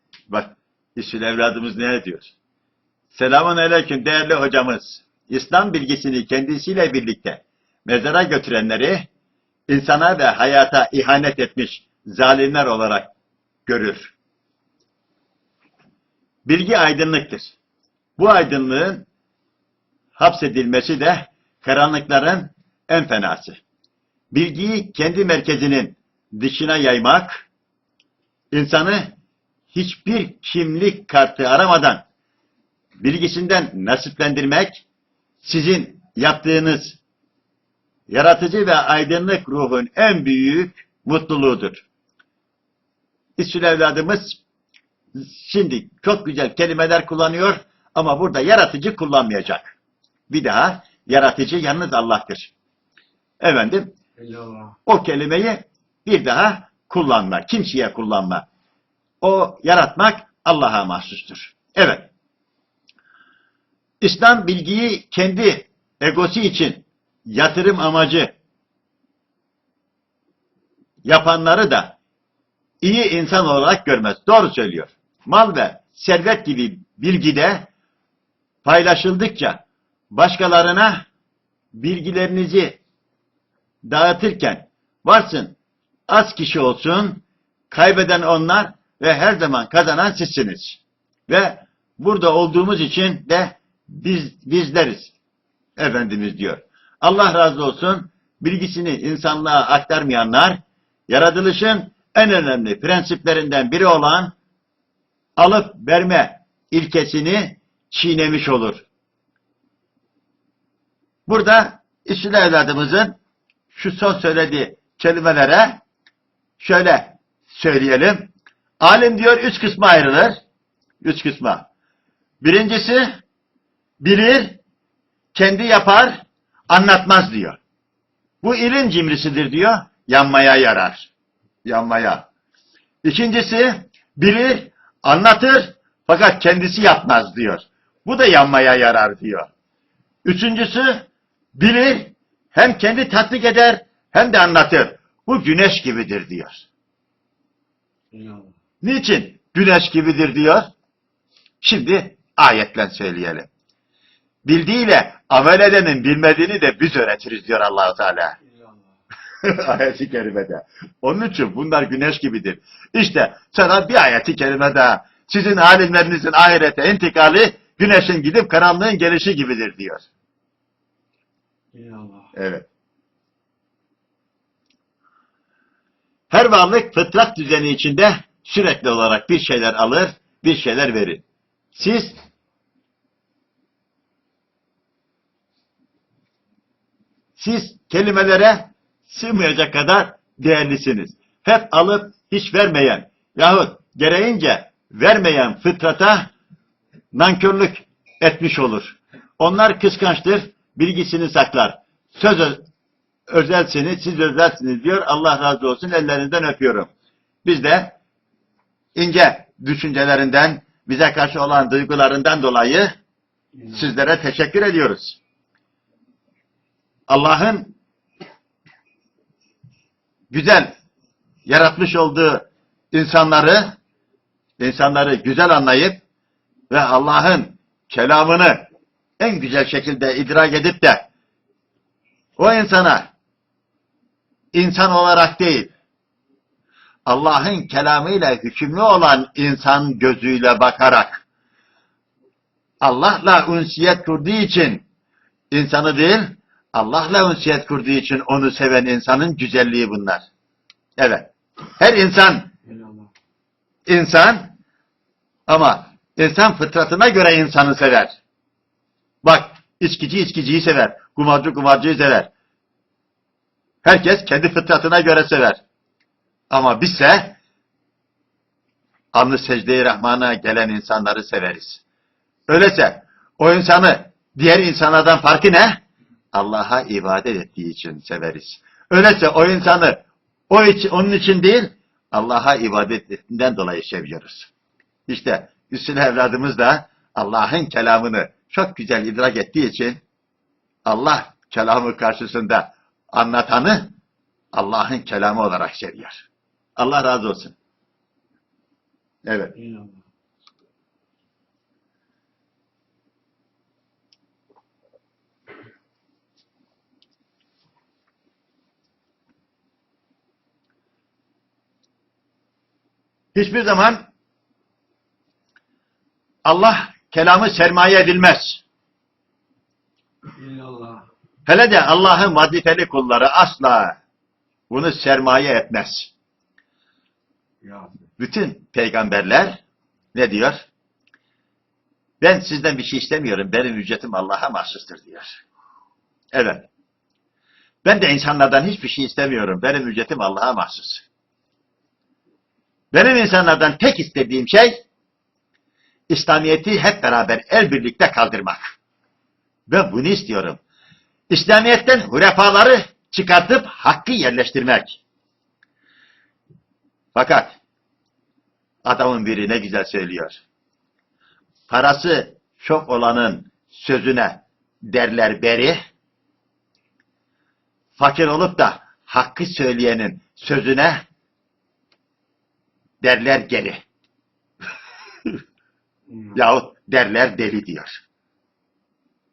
Bak İsül evladımız ne diyor? Selamun aleyküm değerli hocamız. İslam bilgisini kendisiyle birlikte mezara götürenleri insana ve hayata ihanet etmiş zalimler olarak görür. Bilgi aydınlıktır. Bu aydınlığın hapsedilmesi de karanlıkların en fenası. Bilgiyi kendi merkezinin dışına yaymak, insanı hiçbir kimlik kartı aramadan bilgisinden nasiplendirmek, sizin yaptığınız yaratıcı ve aydınlık ruhun en büyük mutluluğudur. İsül evladımız şimdi çok güzel kelimeler kullanıyor ama burada yaratıcı kullanmayacak. Bir daha yaratıcı yalnız Allah'tır. Efendim Eyvallah. o kelimeyi bir daha kullanma, kimseye kullanma. O yaratmak Allah'a mahsustur. Evet. İslam bilgiyi kendi egosu için yatırım amacı yapanları da iyi insan olarak görmez. Doğru söylüyor. Mal ve servet gibi bilgide paylaşıldıkça başkalarına bilgilerinizi dağıtırken varsın az kişi olsun kaybeden onlar ve her zaman kazanan sizsiniz. Ve burada olduğumuz için de biz bizleriz. Efendimiz diyor. Allah razı olsun bilgisini insanlığa aktarmayanlar yaratılışın en önemli prensiplerinden biri olan alıp verme ilkesini çiğnemiş olur. Burada İsül evladımızın şu son söylediği kelimelere şöyle söyleyelim. Alim diyor üç kısma ayrılır. Üç kısma. Birincisi bilir, kendi yapar, anlatmaz diyor. Bu ilim cimrisidir diyor, yanmaya yarar. Yanmaya. İkincisi bilir, anlatır fakat kendisi yapmaz diyor. Bu da yanmaya yarar diyor. Üçüncüsü bilir, hem kendi tatbik eder hem de anlatır. Bu güneş gibidir diyor. Eyvallah. Niçin güneş gibidir diyor? Şimdi ayetle söyleyelim. Bildiğiyle amel edenin bilmediğini de biz öğretiriz diyor Allahu Teala. Ayeti kerimede. Onun için bunlar güneş gibidir. İşte sana bir ayeti kerime daha. Sizin alimlerinizin ahirete intikali güneşin gidip karanlığın gelişi gibidir diyor. Eyvallah. Evet. Her varlık fıtrat düzeni içinde sürekli olarak bir şeyler alır, bir şeyler verir. Siz siz kelimelere sığmayacak kadar değerlisiniz. Hep alıp hiç vermeyen yahut gereğince vermeyen fıtrata nankörlük etmiş olur. Onlar kıskançtır, bilgisini saklar. Söz ö- özelsiniz, siz özelsiniz diyor. Allah razı olsun, ellerinden öpüyorum. Biz de ince düşüncelerinden, bize karşı olan duygularından dolayı sizlere teşekkür ediyoruz. Allah'ın güzel yaratmış olduğu insanları, insanları güzel anlayıp ve Allah'ın kelamını en güzel şekilde idrak edip de o insana insan olarak değil, Allah'ın kelamıyla hükümlü olan insan gözüyle bakarak Allah'la ünsiyet kurduğu için insanı değil, Allah'la ünsiyet kurduğu için onu seven insanın güzelliği bunlar. Evet. Her insan insan ama insan fıtratına göre insanı sever. Bak içkici içkiciyi sever. Kumarcı kumarcıyı sever. Herkes kendi fıtratına göre sever. Ama bizse alnı secde-i Rahman'a gelen insanları severiz. Öyleyse o insanı diğer insanlardan farkı ne? Allah'a ibadet ettiği için severiz. Öyleyse o insanı o için, onun için değil, Allah'a ibadet ettiğinden dolayı seviyoruz. İşte Üstün evladımız da Allah'ın kelamını çok güzel idrak ettiği için Allah kelamı karşısında anlatanı Allah'ın kelamı olarak seviyor. Allah razı olsun. Evet. Eyvallah. Hiçbir zaman Allah kelamı sermaye edilmez. Eyvallah. Hele de Allah'ın vazifeli kulları asla bunu sermaye etmez. Bütün peygamberler ne diyor? Ben sizden bir şey istemiyorum. Benim ücretim Allah'a mahsustur diyor. Evet. Ben de insanlardan hiçbir şey istemiyorum. Benim ücretim Allah'a mahsus. Benim insanlardan tek istediğim şey İslamiyet'i hep beraber el birlikte kaldırmak. Ve bunu istiyorum. İslamiyet'ten hurefaları çıkartıp hakkı yerleştirmek. Fakat adamın biri ne güzel söylüyor. Parası çok olanın sözüne derler beri, fakir olup da hakkı söyleyenin sözüne derler geri. Hmm. Yahut derler deli diyor.